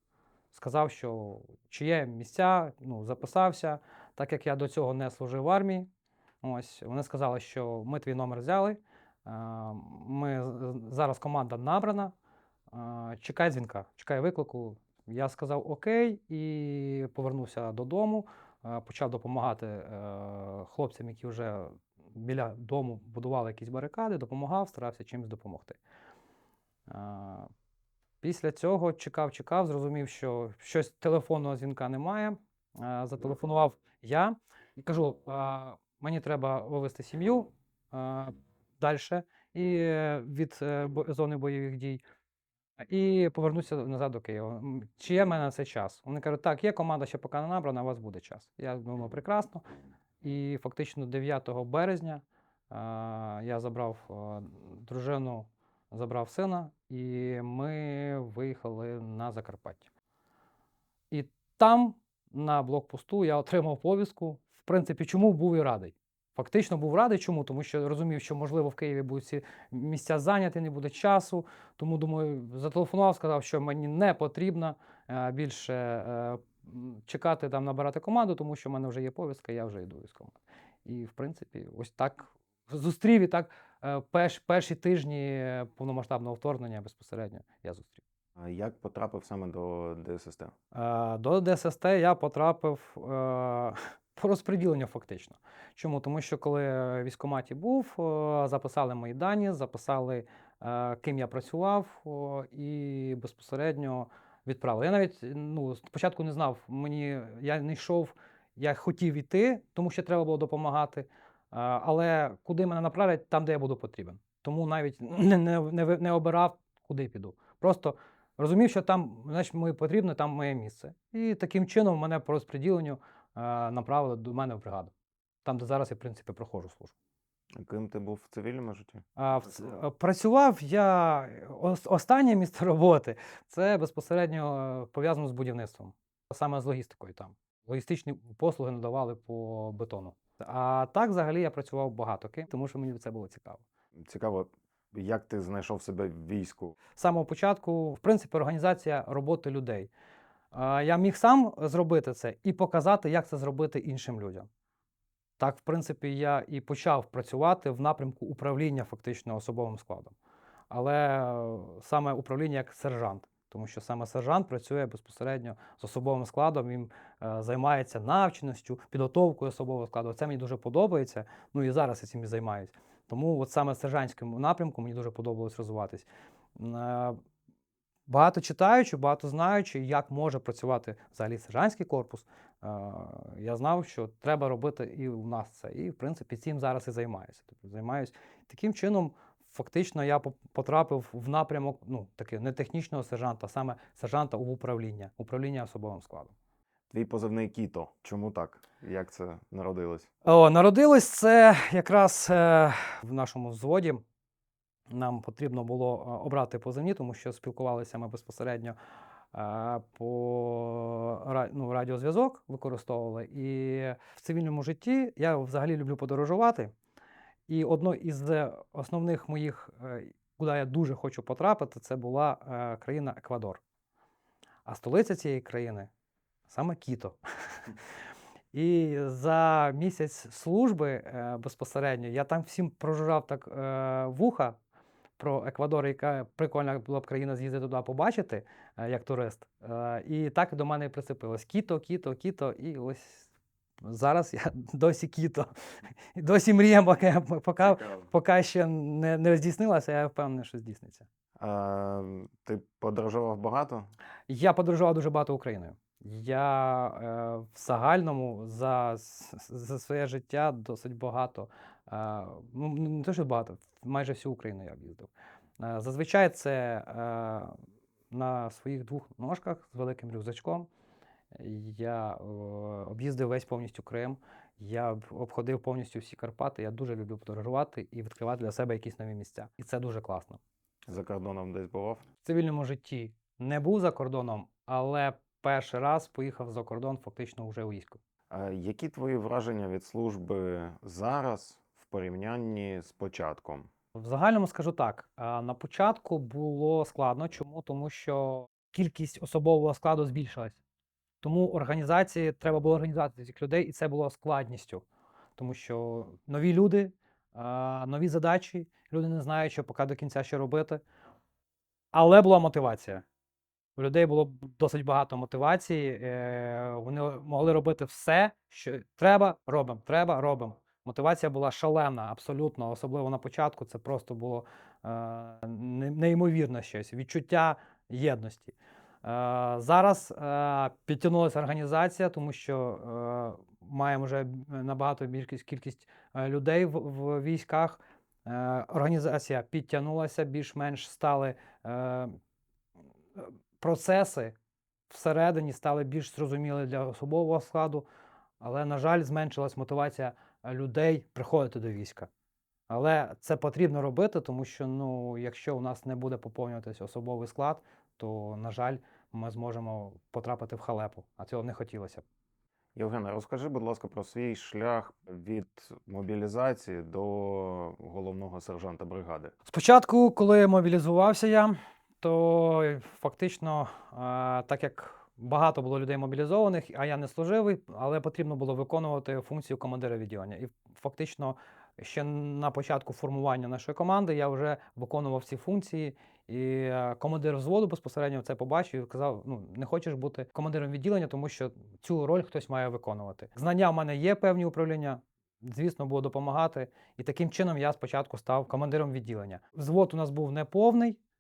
сказав, що чи є місця, ну, записався, так як я до цього не служив в армії. Ось вони сказали, що ми твій номер взяли. Ми зараз команда набрана. Чекай дзвінка, чекай виклику. Я сказав окей і повернувся додому. Почав допомагати е, хлопцям, які вже біля дому будували якісь барикади, допомагав, старався чимось допомогти. Після цього чекав, чекав, зрозумів, що щось телефонного дзвінка немає. Зателефонував я і кажу: мені треба вивезти сім'ю далі і е, від е, зони бойових дій. І повернуся назад до Києва. Чи є в мене на це час? Вони кажуть, так, є команда, ще поки не набрана, у вас буде час. Я думав, прекрасно. І фактично 9 березня я забрав дружину, забрав сина, і ми виїхали на Закарпаття. І там, на блокпосту, я отримав повістку. В принципі, чому був і радий. Фактично був радий. Чому? Тому що розумів, що можливо в Києві будуть ці місця зайняті, не буде часу. Тому думаю, зателефонував, сказав, що мені не потрібно е, більше е, чекати там набирати команду, тому що в мене вже є повістка, я вже йду в військкомат. І в принципі, ось так зустрів і так перш, перші тижні повномасштабного вторгнення безпосередньо я зустрів. А Як потрапив саме до ДССТ? Е, До ДССТ я потрапив е, по розподіленню фактично. Чому? Тому що коли в військкоматі був, е, записали мої дані, записали, е, ким я працював, і безпосередньо відправили. Я навіть ну, спочатку не знав, мені я не йшов, я хотів іти, тому що треба було допомагати. Е, Але куди мене направлять, там, де я буду потрібен. Тому навіть не, не, не, не обирав, куди піду. Просто розумів, що там, значить, мені потрібно, там моє місце. І таким чином мене по розподіленню е, направили до мене в бригаду. Там, де зараз я, в принципі, проходжу службу. Ким ти був в цивільному житті? А, в Працював. е, я останнє місце роботи це безпосередньо е, пов'язано з будівництвом, саме з логістикою там. Логістичні послуги надавали по бетону. А так, взагалі, я працював багато ким, тому що мені це було цікаво. Цікаво, як ти знайшов себе в війську? З самого початку, в принципі, організація роботи людей. Я міг сам зробити це і показати, як це зробити іншим людям. Так, в принципі, я і почав працювати в напрямку управління фактично особовим складом. Але е, саме управління як сержант, тому що саме сержант працює безпосередньо з особовим складом, він е, займається навченістю, підготовкою особового складу. Це мені дуже подобається. Ну і зараз я цим і займаюся. Тому от саме сержантському напрямку мені дуже подобалось розвиватись. Е, Багато читаючи, багато знаючи, як може працювати взагалі сержантський корпус, е, я знав, що треба робити і в нас це. І, в принципі, цим зараз і займаюся. Тобто займаюся таким чином. Фактично, я по- потрапив в напрямок ну, таки, не технічного сержанта, а саме сержанта у управління, управління особовим складом. Твій позивний Кіто. Чому так? Як це народилось? О, народилось це якраз е, в нашому взводі. Нам потрібно було е, обрати позивні, тому що спілкувалися ми безпосередньо е, по ну, радіозв'язок використовували. І в цивільному житті я взагалі люблю подорожувати. І одно із е, основних моїх, е, куди я дуже хочу потрапити, це була е, країна Еквадор. А столиця цієї країни саме Кіто. І за місяць служби безпосередньо я там всім прожужжав так вуха про Еквадор, яка прикольна була б країна з'їздити туди побачити як турист. І так до мене і прицепилось. Кіто, кіто, кіто, і ось зараз я досі кіто. Досі мрія, поки, поки, поки ще не, не здійснилася, я впевнений, що здійсниться. А, ти подорожував багато? Я подорожував дуже багато Україною. Я е, в загальному за, за своє життя досить багато. Е, ну, не те, що багато, майже всю Україну я об'їздив. Е, зазвичай це е, на своїх двох ножках з великим рюкзачком. Я е, об'їздив весь повністю Крим. Я обходив повністю всі Карпати. Я дуже люблю подорожувати і відкривати для себе якісь нові місця. І це дуже класно. За кордоном десь бував? В цивільному житті не був за кордоном, але перший раз поїхав за кордон фактично вже у війську. А які твої враження від служби зараз в порівнянні з початком? В загальному скажу так: на початку було складно. Чому? Тому що кількість особового складу збільшилась. Тому організації треба було організувати цих людей, і це було складністю, тому що нові люди, нові задачі, люди не знають, що поки до кінця що робити. Але була мотивація. У людей було досить багато мотивації. е, Вони могли робити все, що треба, робимо, треба, робимо. Мотивація була шалена, абсолютно, особливо на початку. Це просто було е, не- щось, відчуття єдності. Е, зараз е, підтягнулася організація, тому що е, маємо вже набагато більшу кількість людей в, військах. Організація підтягнулася, більш-менш стали процеси всередині стали більш зрозумілі для особового складу, але, на жаль, зменшилась мотивація людей приходити до війська. Але це потрібно робити, тому що ну, якщо у нас не буде поповнюватися особовий склад, то, на жаль, ми зможемо потрапити в халепу, а цього не хотілося б. Євгене, розкажи, будь ласка, про свій шлях від мобілізації до головного сержанта бригади. Спочатку, коли мобілізувався я, то фактично, так як багато було людей мобілізованих, а я не служивий, але потрібно було виконувати функцію командира відділення. І фактично ще на початку формування нашої команди я вже виконував ці функції. І е, командир взводу безпосередньо це побачив і сказав: ну не хочеш бути командиром відділення, тому що цю роль хтось має виконувати. Знання в мене є певні управління. Звісно, було допомагати. І таким чином я спочатку став командиром відділення. Взвод у нас був неповний,